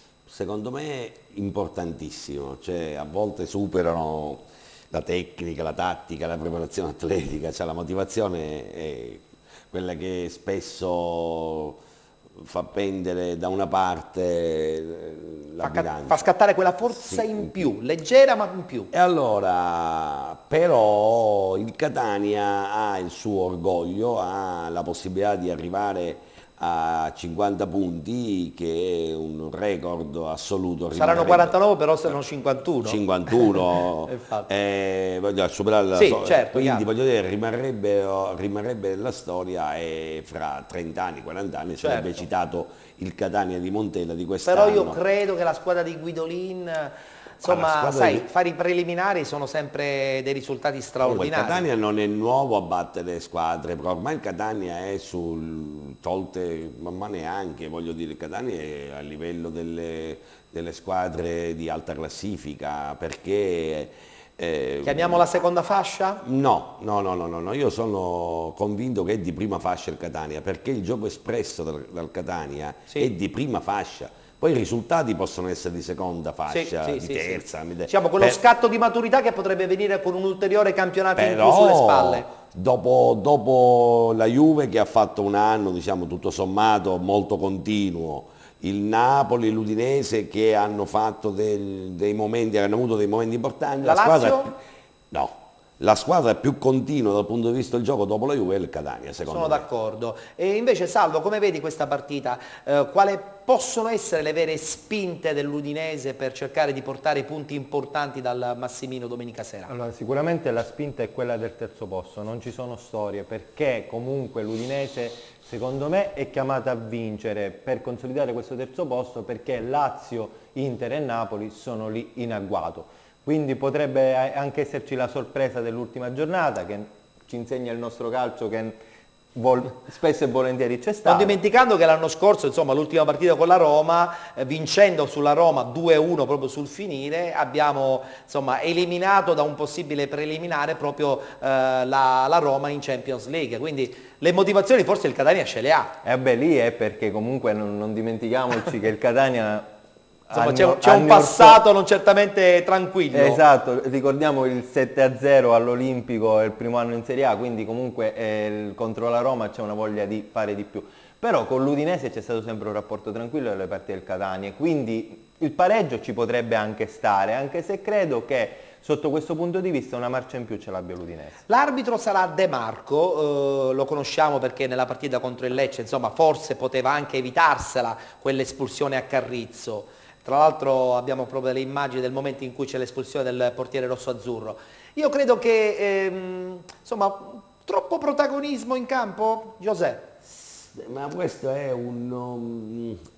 secondo me, importantissimo, cioè a volte superano la tecnica, la tattica, la preparazione atletica, cioè la motivazione è quella che spesso fa pendere da una parte eh, la Fa, ca- bilancia. fa scattare quella forza Sì, in più, leggera ma in più. E allora, però il Catania ha il suo orgoglio, ha la possibilità di arrivare a 50 punti che è un record assoluto. Saranno rimarrebbe- 49 però sono 51. 51 Infatti. eh, voglio superare la Sì, so- certo, quindi chiaro. voglio dire rimarrebbe, rimarrebbe nella storia e fra 30 anni 40 anni sarebbe Certo. citato il Catania di Montella di quest'anno Però io credo che la squadra di Guidolin, insomma, sai, di- fare i preliminari sono sempre dei risultati Comunque, il straordinari. Catania non è nuovo a battere squadre, però ormai il Catania è sul tolte, ma neanche, voglio dire, il Catania è a livello delle, delle squadre di alta classifica, perché... eh, Chiamiamo la seconda fascia? No, no, no, no, no, no, io sono convinto che è di prima fascia il Catania, perché il gioco espresso dal, dal Catania Sì. è di prima fascia. Poi i risultati possono essere di seconda fascia, Sì, sì, di sì, terza. Diciamo quello per- scatto di maturità che potrebbe venire con un ulteriore campionato in più sulle però spalle. dopo, dopo la Juve che ha fatto un anno diciamo tutto sommato molto continuo il Napoli, l'Udinese che hanno fatto del- dei momenti, hanno avuto dei momenti importanti La squadra Lazio? no, la squadra più continua dal punto di vista del gioco dopo la Juve è il Catania secondo Sono me d'accordo. E invece Salvo, come vedi questa partita? Eh, quali possono essere le vere spinte dell'Udinese per cercare di portare i punti importanti dal Massimino domenica sera? Allora, sicuramente la spinta è quella del terzo posto, non ci sono storie perché comunque l'Udinese secondo me è chiamata a vincere per consolidare questo terzo posto perché Lazio, Inter e Napoli sono lì in agguato. Quindi potrebbe anche esserci la sorpresa dell'ultima giornata che ci insegna il nostro calcio che spesso e volentieri c'è Non stato. dimenticando che l'anno scorso, insomma, l'ultima partita con la Roma, eh, vincendo sulla Roma 2-1 proprio sul finire, abbiamo insomma, eliminato da un possibile preliminare proprio eh, la, la Roma in Champions League. Quindi le motivazioni forse il Catania ce le ha. E beh, lì è perché comunque non, non dimentichiamoci che il Catania... Insomma, c'è, un or- passato non certamente tranquillo. Esatto, ricordiamo il 7-0 all'Olimpico il primo anno in Serie A, quindi comunque eh, contro la Roma c'è una voglia di fare di più. Però con l'Udinese c'è stato sempre un rapporto tranquillo nelle partite del Catania, quindi il pareggio ci potrebbe anche stare, anche se credo che sotto questo punto di vista una marcia in più ce l'abbia l'Udinese. L'arbitro sarà De Marco, eh, lo conosciamo perché nella partita contro il Lecce, insomma, forse poteva anche evitarsela quell'espulsione a Carrizzo. Tra l'altro abbiamo proprio le immagini del momento in cui c'è l'espulsione del portiere rosso-azzurro. Io credo che, ehm, insomma, troppo protagonismo in campo, Giuseppe. Ma questo è un, um,